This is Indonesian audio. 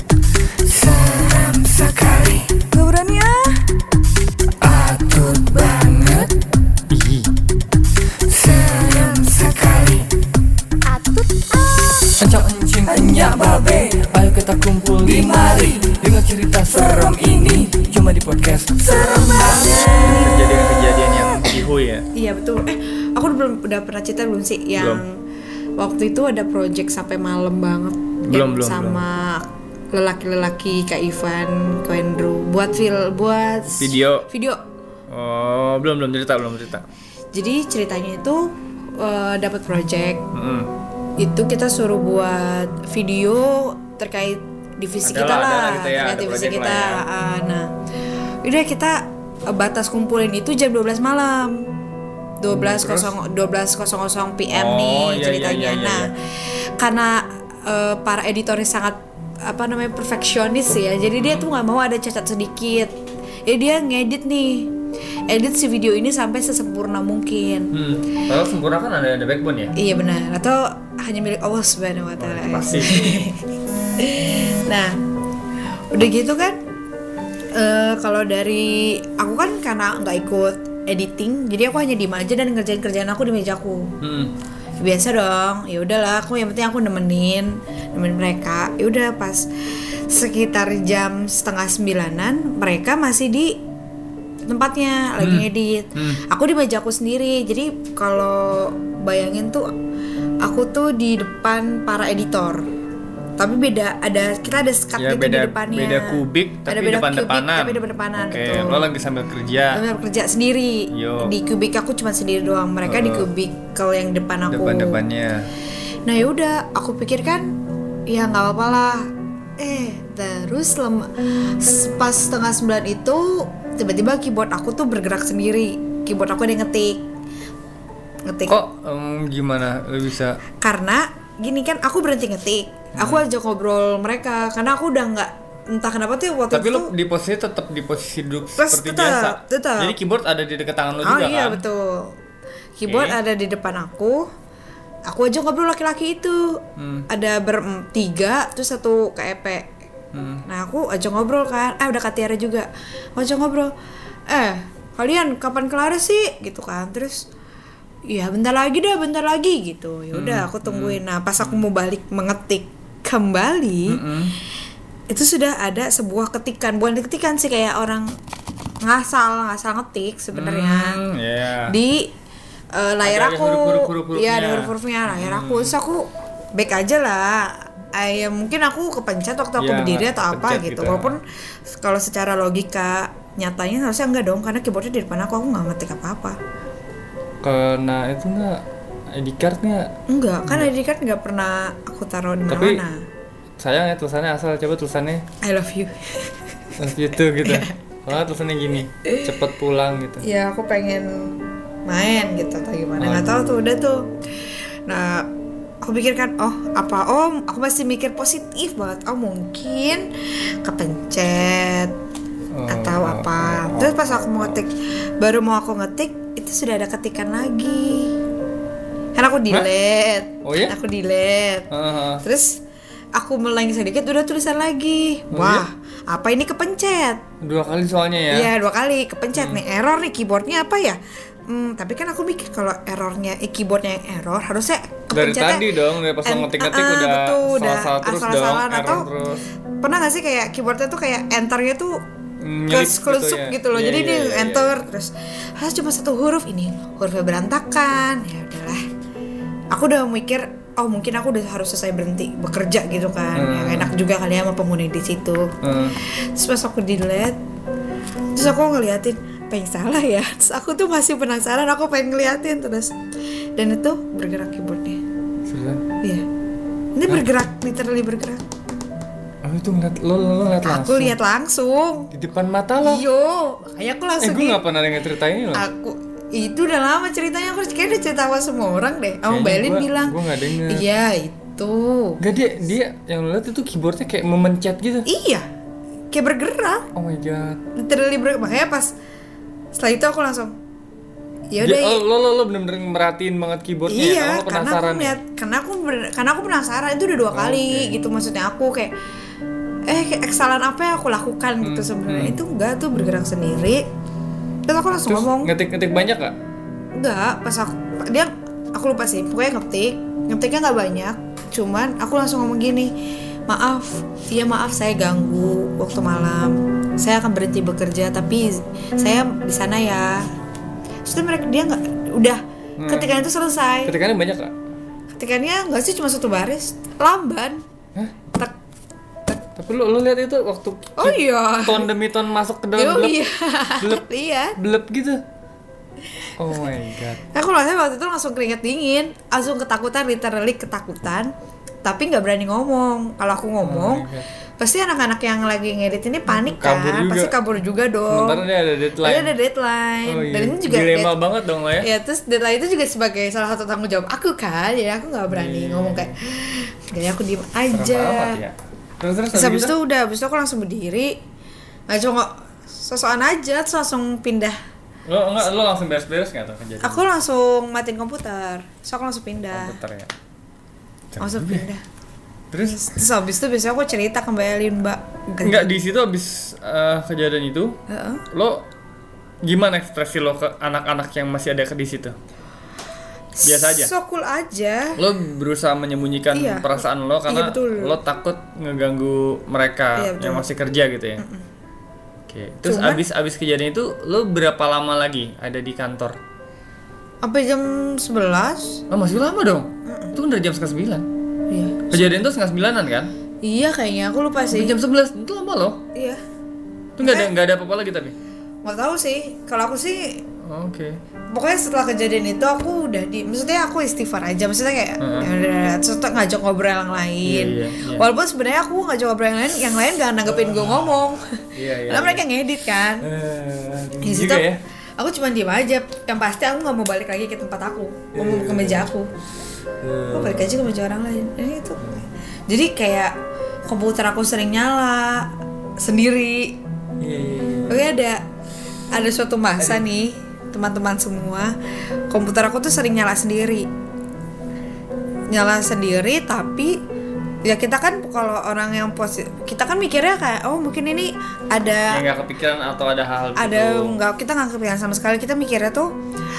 podcast Kejadian-kejadian yang ihu ya. Iya betul. Eh, aku udah belum udah pernah cerita belum sih yang Belum. waktu itu ada project sampai malam banget. Belum, Eh, belum, Sama lelaki-lelaki Kak Ivan, Kak Andrew buat fil buat s- Video. Video. Oh, belum belum cerita, belum cerita. Jadi ceritanya itu eh, dapat project Mm-mm. itu kita suruh buat video terkait divisi Ada kita lah, lah, ada lah kita ya, terkait ada divisi project kita. lah ya. Ah, Nah, udah kita eh, batas kumpulin itu jam 12 malam. 12.00 Oh, 12.00 PM nih iya, iya, ceritanya. iya, iya, Nah, karena eh, para editornya sangat apa namanya perfeksionis ya. Jadi dia tuh nggak mau ada cacat sedikit. Jadi dia ngedit nih. Edit si video ini sampai sesempurna mungkin. Hmm. Kalau sempurna kan ada ada backbone ya. Iya benar atau hanya milik Allah Subhanahu wa taala. Pasti. Nah, udah gitu kan eh, kalau dari aku kan karena nggak ikut editing, jadi aku hanya diem aja dan ngerjain kerjaan aku di mejaku. Hmm. Biasa dong. Ya udahlah, aku yang penting aku nemenin, nemenin mereka. Ya udah pas sekitar jam setengah sembilanan mereka masih di tempatnya lagi Hmm. ngedit. Aku di meja aku sendiri. Jadi kalau bayangin tuh aku tuh di depan para editor. Tapi beda ada kita ada sekat Ya gitu di beda depannya. beda kubik Ada tapi beda kubik, depan-depanan. Tapi depan-depanan Oke, betul. lo lagi sambil kerja. Tapi aku kerja sendiri. Iya. Yo. Di kubik aku cuma sendiri doang. Mereka di Heeh. kubik kalau yang depan aku. Depan-depannya. Nah yaudah, aku pikir kan ya nggak apa-apa lah. Eh terus lem s- pas setengah sembilan itu tiba-tiba keyboard aku tuh bergerak sendiri. Keyboard aku ada yang ngetik, ngetik. Kok em, gimana lo bisa Karena gini kan aku berhenti ngetik. Aku aja ngobrol mereka karena aku udah nggak entah kenapa tuh waktu Tapi itu lo di posisi tetap di posisi duduk Terus seperti tetap, biasa. tetap. Jadi keyboard ada di dekat tangan lo Oh juga iya kan? betul. Keyboard Oke. ada di depan aku. Aku aja ngobrol laki-laki itu. Hmm. Ada bertiga terus satu KEP. Hmm. Nah, aku aja ngobrol kan. Eh udah Kak Tiara juga. Aku aja ngobrol. Eh, kalian kapan kelar sih? Gitu kan. Terus Iya bentar lagi dah, bentar lagi gitu. Ya Hmm, udah aku tungguin. Nah, pas aku mau balik mengetik kembali, Hmm, itu sudah ada sebuah ketikan, bukan ketikan sih kayak orang ngasal ngasal ngetik sebenarnya Hmm, iya. ya. di eh, layar Ada- Hmm. ada aku huruf-huruf-huruf-hurufnya. iya ada huruf-hurufnya layar aku terus aku back aja lah Ay, ya mungkin aku kepencet waktu aku Iya, berdiri atau apa kepencet gitu. gitu. walaupun kalau secara logika nyatanya harusnya enggak dong karena keyboardnya di depan aku aku nggak ngetik apa-apa Kena itu nggak ID card nggak? enggak kan ID card nggak pernah aku taruh di Hmm. Tapi- mana-mana Sayang ya tulisannya asal coba tulisannya I love you Terus gitu gitu. Soalnya tulisannya gini, cepet pulang gitu. ya aku pengen main gitu atau gimana nggak tahu tuh udah tuh nah aku pikirkan oh apa om aku masih mikir positif banget oh mungkin kepencet Oh, oh, atau apa terus pas aku mau ngetik baru mau aku ngetik itu sudah ada ketikan lagi kan aku delete Oh ya? aku delete Heeh. terus aku meleng sedikit udah tulisan lagi Oh, iya? wah apa ini kepencet dua kali soalnya ya. Hmm. Iya dua kali kepencet nih error nih keyboardnya apa ya? Hmm, tapi kan aku mikir kalau errornya eh, keyboardnya yang error harusnya Dari kepencetnya- tadi dong, dari pas lo en- ngetik-ngetik ah, udah betul, udah salah-salah terus dong, asal-asalan error atau terus. pernah nggak sih kayak keyboardnya tuh kayak enternya tuh Nyelip kes gitu kelusup ya. gitu, loh Iya, jadi iya, dia iya, iya. enter terus harus cuma satu huruf ini hurufnya berantakan ya udahlah aku udah mikir oh mungkin aku udah harus selesai berhenti bekerja gitu kan Ya, Hmm. enak juga kali ya sama penghuni di situ Heeh. terus pas aku delete terus aku ngeliatin apa yang salah ya terus aku tuh masih penasaran aku pengen ngeliatin terus dan itu bergerak keyboardnya Seriusan? iya ini bergerak literally bergerak Oh, itu ngeliat lo lo lo ngeliat aku langsung. lihat langsung Di depan mata lo. iyo makanya aku Eh, langsung gue di- nggak pernah denger cerita ini loh. aku itu udah lama ceritanya aku kayaknya udah cerita sama semua orang deh Om Kayaknya Belin gua- bilang gua nggak denger. iya itu Gak dia dia yang lo liat itu keyboardnya kayak memencet gitu. iya kayak bergerak Oh my god. literally bergerak makanya pas setelah itu aku langsung ya udah Dia- oh, lo lo lo bener-bener merhatiin banget keyboardnya. ya, Lo Iya, karena aku penasaran. Oh, melihat, karena aku ber- karena aku penasaran itu udah dua kali gitu maksudnya aku kayak eh kayak kesalahan apa yang aku lakukan gitu Hmm, sebenarnya itu enggak tuh bergerak sendiri terus aku langsung Terus ngomong Eh. ngetik-ngetik banyak gak? enggak pas aku dia aku lupa sih pokoknya ngetik ngetiknya nggak banyak cuman aku langsung ngomong gini maaf iya maaf saya ganggu waktu malam saya akan berhenti bekerja tapi saya di sana ya terus dia mereka dia nggak udah Hmm. ketikannya itu selesai Ketikannya banyak kak? ketikannya nggak sih cuma satu baris lamban Hah? tek tek Tapi lu, lu lihat itu waktu oh iya ton demi ton masuk ke dalam Yo, blep, iya blep, iya blep gitu. Oh my god. Aku rasanya waktu itu langsung keringet dingin, langsung ketakutan, literally ketakutan. Tapi nggak berani ngomong. Kalau aku ngomong, Oh my God. pasti anak-anak yang lagi ngedit ini panik kan, Kabur juga. pasti kabur juga dong. Sementara dia ada deadline. Dia ada deadline. Oh, iya. Dan ini juga dilema dead- banget dong lo ya. Ya terus deadline itu juga sebagai salah satu tanggung jawab aku kan, jadi aku nggak berani Iya. ngomong kayak, jadi aku diem Serem aja. amat ya. Terus terus Terus habis habis itu udah, habis itu aku langsung berdiri, nggak cuma sosokan aja, terus langsung pindah Lo enggak lo langsung beres-beres nggak tuh kejadian? Aku langsung matiin komputer, so aku langsung pindah, komputer ya. langsung pindah. Terus Terus habis itu biasanya aku cerita kembali Mbak. enggak di situ habis eh, kejadian itu Heeh. lo gimana ekspresi lo ke anak-anak yang masih ada ke di situ? Biasa aja. So cool aja. Lo berusaha menyembunyikan Iya. perasaan lo Iya, karena betul. lo takut ngeganggu mereka Iya, betul. yang masih kerja gitu ya. Oke. Terus Cuman- abis abis kejadian itu lo berapa lama lagi ada di kantor? Sampai jam 11. Oh, masih lama dong. Itu kan dari jam setengah sembilan. Iya. Kejadian itu setengah sembilanan kan? Iya kayaknya aku lupa Dari sih. jam sebelas itu lama loh. Iya. Itu nggak ada nggak ada apa-apa lagi tapi. Nggak tahu sih. Kalau aku sih Oke. pokoknya setelah kejadian itu aku udah di maksudnya aku istighfar aja maksudnya kayak Heeh. ya udah terus tuh ngajak ngobrol yang lain Iya, iya, iya. walaupun sebenarnya aku ngajak ngobrol yang lain yang lain gak nanggepin gue ngomong Iya, iya, karena iya. mereka ngedit kan Eh, di situ juga ya. aku cuma diem aja yang pasti aku nggak mau balik lagi ke tempat aku Iya, nggak mau ke meja aku Eh. aku balik aja ke meja orang lain ini itu jadi kayak komputer aku sering nyala sendiri Iya, iya, iya. oke ada ada suatu masa nih teman-teman semua komputer aku tuh sering nyala sendiri nyala sendiri tapi ya kita kan kalau orang yang positif kita kan mikirnya kayak oh mungkin ini ada Yang nggak kepikiran atau ada hal gitu? ada Oh. nggak kita nggak kepikiran sama sekali kita mikirnya tuh